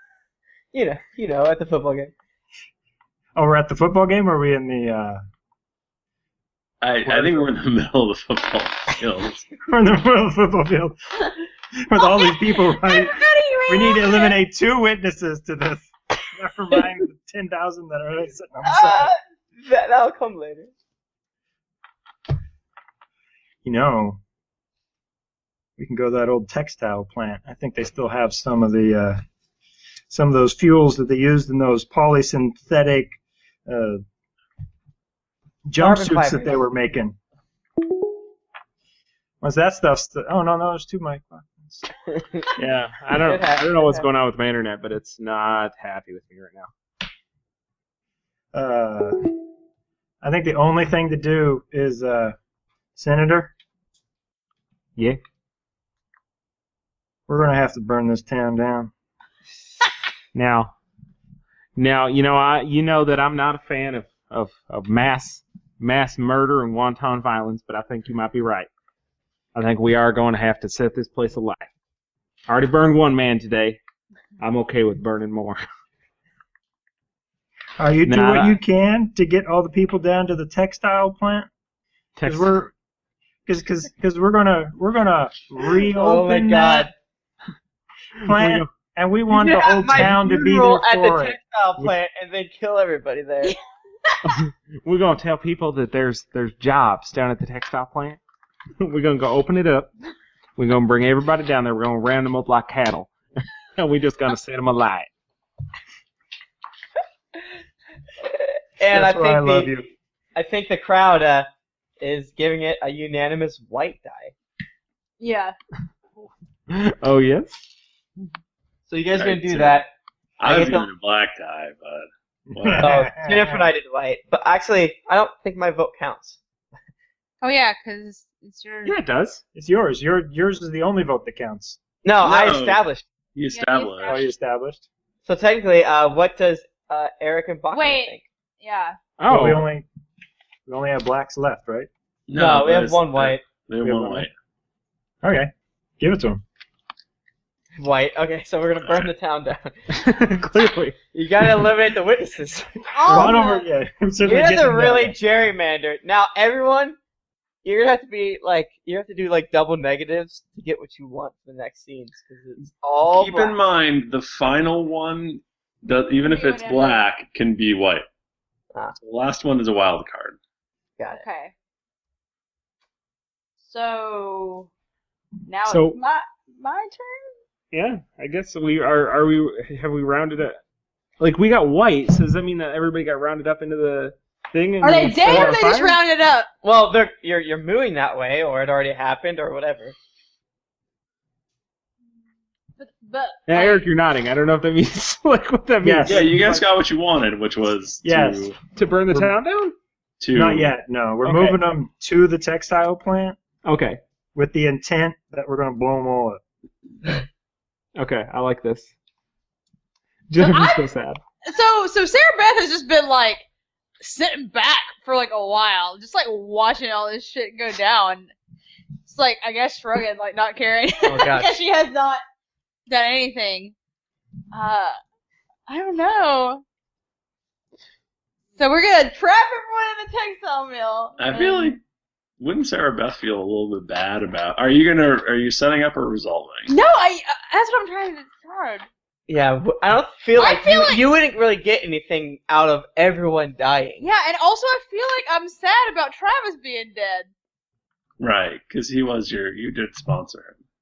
You know, you know, at the football game. Oh, we're at the football game. Or are we in the? Uh, I, I think we're in the middle of the football field. we're in the middle of the football field with all these people. Right? We need to eliminate two witnesses to this. Never mind the ten thousand that are already sitting on the Ah, side. that, that'll come later. You know, we can go to that old textile plant. I think they still have some of the uh, some of those fuels that they used in those polysynthetic uh, Carbon jumpsuits fiber. that they were making. Was that stuff? St- oh no, no, there's two mic buttons. Yeah, Uh, I don't I don't know what's going on with my internet, but it's not happy with me right now. uh, I think the only thing to do is, uh, Senator. Yeah. We're gonna have to burn this town down. Now, now you know I you know that I'm not a fan of of, of mass mass murder and wanton violence, but I think you might be right. I think we are going to have to set this place alight. I already burned one man today. I'm okay with burning more. Are you do Nah, what nah. you can to get all the people down to the textile plant? Because Texas, we're, because because because we're gonna we're gonna reopen Oh my god. that plant, and we want You the should have whole my town to be there funeral at the for it. textile plant and then kill everybody there. we're gonna tell people that there's there's jobs down at the textile plant. we're gonna go open it up. We're gonna bring everybody down there. We're gonna round them up like cattle, and we're just gonna set them alight. And I That's think why I the, love you. I think the crowd uh, is giving it a unanimous white die. Yeah. oh yes. So you guys are Alright, gonna do so- that. I I was get the- doing a black tie, but Oh, Jennifer and I did white, but actually, I don't think my vote counts. Oh yeah, because it's your. Yeah, it does. It's yours. Your yours is the only vote that counts. No, I No. established. you you established. Are you established? So technically, uh, what does uh, Eric and Bachman Wait. think? Yeah. Oh, Well, we only we only have blacks left, right? No, we have that's- one white. We have We have one one white. Okay, give it to him. White. Okay, so we're gonna burn the town down. clearly. You gotta eliminate the witnesses. All Run the- over, yeah. I'm Oh You certainly have to getting really that. gerrymander. Now, everyone, you're gonna have to be like, you have to do like double negatives to get what you want for the next scenes because it's all. Keep black. in mind, the final one, does, even if it's Whatever. black, can be white. Ah. So the last one is a wild card. Got it. Okay. So now So- it's my my turn. Yeah, I guess we are. Are we? Have we rounded up? Like we got white. So does that mean that everybody got rounded up into the thing? and Are they we set dead on or they just fire? rounded up? Well, they're, you're you're moving that way, or it already happened, or whatever. But, but Yeah, Eric, you're nodding. I don't know if that means like what that means. Yes. Yeah, you guys got what you wanted, which was Yes. to, to burn the We're- town down. to Not yet. No, we're Okay. moving them to the textile plant Okay. with the intent that we're gonna blow them all up. Okay. I like this. Jennifer's so sad. so so Sarah Beth has just been like sitting back for like a while, just like watching all this shit go down. It's like I guess shrugging, like not caring. Oh god. because she has not done anything. Uh, I don't know. So we're gonna trap everyone in the textile mill. I feel and- like wouldn't Sarah Beth feel a little bit bad about? Are you gonna? Are you setting up or resolving? no, I. Uh, that's what I'm trying to decide. Yeah, w- I don't feel I like, feel you, like- you wouldn't really get anything out of everyone dying. Yeah, and also I feel like I'm sad about Travis being dead. Right, because he was your, you did sponsor him.